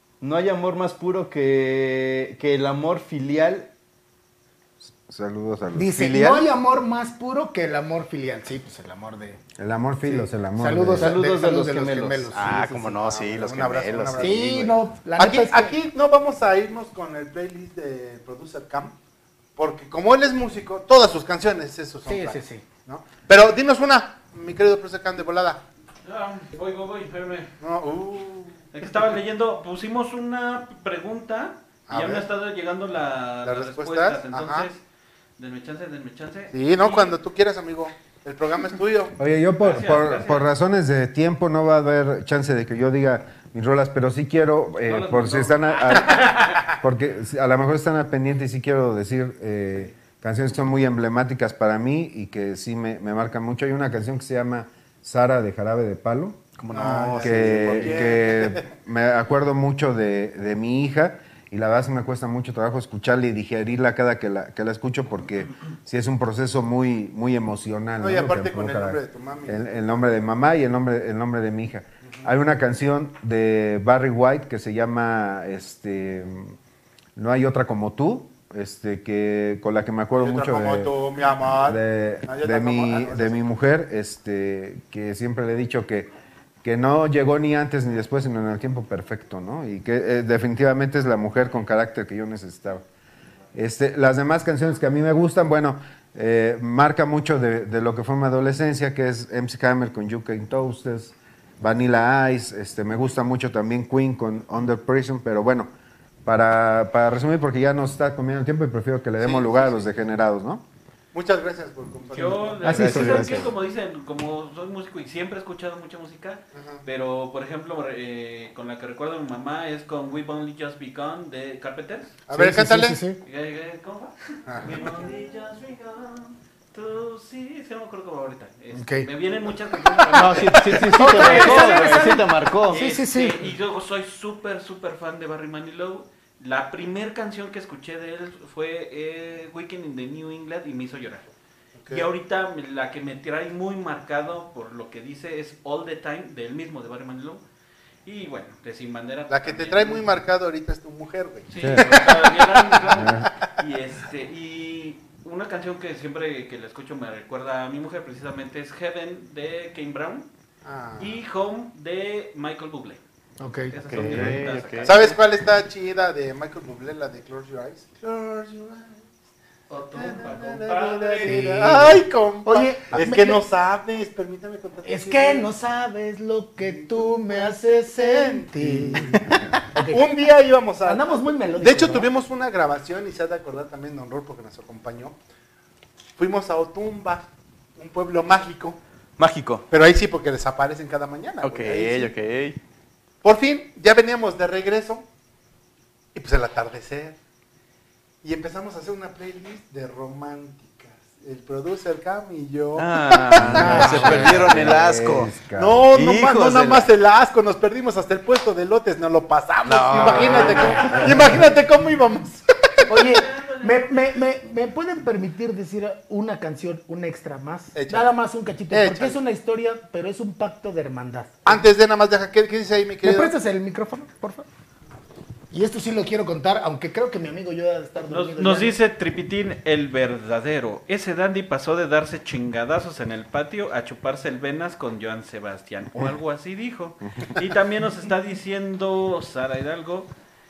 No hay amor más puro que, que el amor filial Saludos a los Dice, filial. no hay amor más puro que el amor filial. Sí, pues el amor de... El amor filos, Pues, el amor. Saludos, de- saludos de- a los gemelos. Ah, Sí, sí, como sí. no, sí, los Un abrazo, gemelos. un abrazo. sí, Sí, güey. no, la aquí, neta es que- aquí no vamos a irnos con el playlist de Producer Camp, porque como él es músico, todas sus canciones eso son. Sí, sí, planes, sí. ¿no? Pero dinos una, mi querido Producer Camp de volada. Ah, voy, voy, voy, espérame. No, uh. Es que estaba leyendo, pusimos una pregunta y A ya me ver. ha estado llegando la, ¿Las las respuestas? respuestas. Entonces, Ajá. denme chance, denme chance. Sí, no, cuando tú quieras, amigo. El programa es tuyo. Oye, yo por, Gracias, por- gracias. por razones de tiempo no va a haber chance de que yo diga mis rolas, pero sí quiero, eh, No las por si mandó. están, a, a- porque si- a lo mejor están al pendiente y sí quiero decir eh, canciones que son muy emblemáticas para mí y que sí me, me marcan mucho. Hay una canción que se llama Sara de Jarabe de Palo, ¿Cómo Ah, no? Ah, que, Sí, ¿por qué? que me acuerdo mucho de, de mi hija. Y la verdad se me cuesta mucho trabajo escucharla y digerirla cada que la, que la escucho porque sí es un proceso muy, muy emocional. No, y Lo que aparte con el provoca- nombre de tu mami. el, el nombre de mamá y el nombre, el nombre de mi hija. Hay una canción de Barry White que se llama este, No hay otra como tú, este, que, con la que me acuerdo Yo mucho como de, tú, mi amor. de- No, yo de te como- mi, ah, no, de mi mujer, este, que siempre le he dicho que, que no llegó ni antes ni después, sino en el tiempo perfecto, ¿no? Y que eh, definitivamente es la mujer con carácter que yo necesitaba. Este, las demás canciones que a mí me gustan, bueno, eh, marca mucho de, de lo que fue mi adolescencia, que es MC Hammer con You Can Toasters, Vanilla Ice, este, me gusta mucho también Queen con Under Prison, pero bueno, para, para resumir, porque ya nos está comiendo el tiempo y prefiero que le demos lugar a los degenerados, ¿no? Muchas gracias por compartir. Yo, Ah, sí, la- sí, ¿sabes gracias. qué? como dicen, como soy músico y siempre he escuchado mucha música, pero por ejemplo, eh, con la que recuerdo a mi mamá es con We've Only Just Begun de Carpenters. A ver, Sí, sí, cántale. sí, sí, sí. Eh, eh, ¿Cómo va? We've Only Just Begun. Tú sí, sí, no me acuerdo cómo va ahorita. Este, Ok. Me vienen muchas canciones. No, sí, sí, sí, sí te Otra vez, marcó, sale, güey, sale. sí te marcó. Sí, sí, sí. Este, Y yo soy súper, súper fan de Barry Manilow. La primera canción que escuché de él fue eh, Weekend in the New England y me hizo llorar. Ok. Y ahorita la que me trae muy marcado por lo que dice es All the Time, del mismo de Barry Manilow. Y bueno, de Sin Bandera. pues La que te también. trae muy marcado ahorita es tu mujer, güey. Sí, pues, claro, claro, claro. Y este, y una canción que siempre que la escucho me recuerda a mi mujer precisamente es Heaven de Kane Brown Ah. y Home de Michael Bublé. Ok. Esas son mis favoritas acá. ¿Sabes cuál está chida de Michael Bublé, la de Close Your Eyes? Close Your Eyes. Ay, compa. Oye, es me- que me- no sabes, permítame contarte. Es que no sabes lo que tú me haces sentir. Un día íbamos a... Andamos muy melódicos. De hecho, ¿no? tuvimos una grabación y se ha de acordar también Don Rol porque nos acompañó. Fuimos a Otumba, un pueblo mágico, Mágico. pero ahí sí porque desaparecen cada Ah, mañana. Ok, güey, ahí sí. ok. Por fin, ya veníamos de regreso y pues el atardecer. Y empezamos a hacer una playlist de románticas. El producer Cam y yo. Oh. Ah, se perdieron el asco. No, no, más, no Hijos nada de más el asco, nos perdimos hasta el puesto de lotes, nos lo pasamos. No. Imagínate, cómo, imagínate cómo íbamos. Oye, ¿me, me, me, me pueden permitir decir una canción, un extra más? Échale. Nada más un cachito, porque Échale. es una historia, pero es un pacto de hermandad. Antes de nada más, deja, ¿qué, qué dice ahí mi ¿Me querido? prestas el micrófono, por favor? Y esto sí lo quiero contar, aunque creo que mi amigo yo debe estar dormido. Nos, nos ya. dice Tripitín el verdadero. Ese dandy pasó de darse chingadazos en el patio a chuparse el venas con Joan Sebastián. O algo así dijo. Y también nos está diciendo Sara Hidalgo.